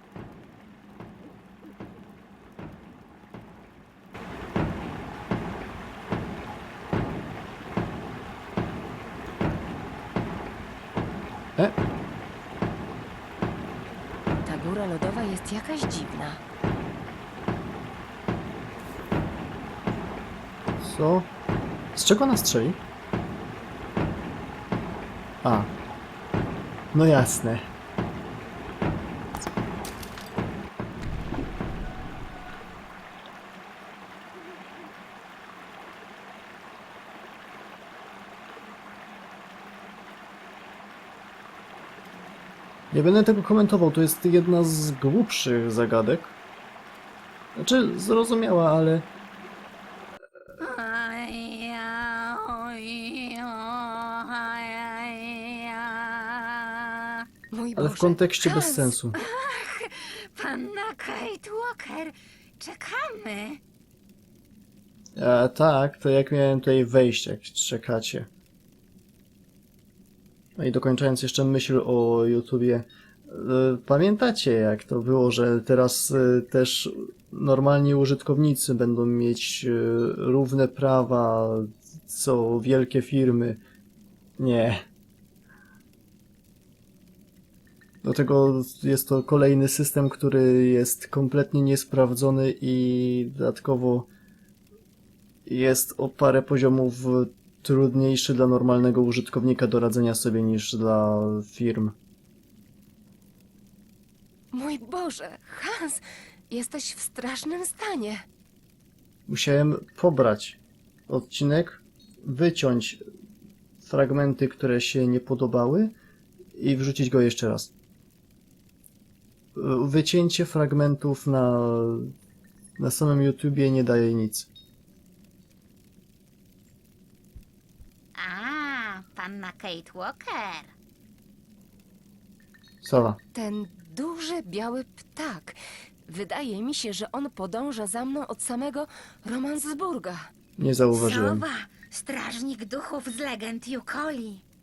Lodowa jest jakaś dziwna. co? Z czego ona strzeli? A. No jasne. Nie będę tego komentował, to jest jedna z głupszych zagadek. Znaczy, zrozumiała, ale Ale w kontekście bez sensu. Panna Kate Walker, czekamy. E, tak, to jak miałem tutaj wejść, jak czekacie. No i dokończając jeszcze myśl o YouTubie. e, Pamiętacie jak to było, że teraz e, też normalni użytkownicy będą mieć e, równe prawa co wielkie firmy? Nie. Do tego jest to kolejny system, który jest kompletnie niesprawdzony i dodatkowo jest o parę poziomów trudniejszy dla normalnego użytkownika do radzenia sobie niż dla firm. Mój Boże, Hans, jesteś w strasznym stanie. Musiałem pobrać odcinek, wyciąć fragmenty, które się nie podobały i wrzucić go jeszcze raz. Wycięcie fragmentów na, na samym YouTubie nie daje nic. A, panna Kate Walker. Sowa. Ten duży biały ptak. Wydaje mi się, że on podąża za mną od samego Romansburga. Nie zauważyłem. Sowa, strażnik duchów z legend Yukoli.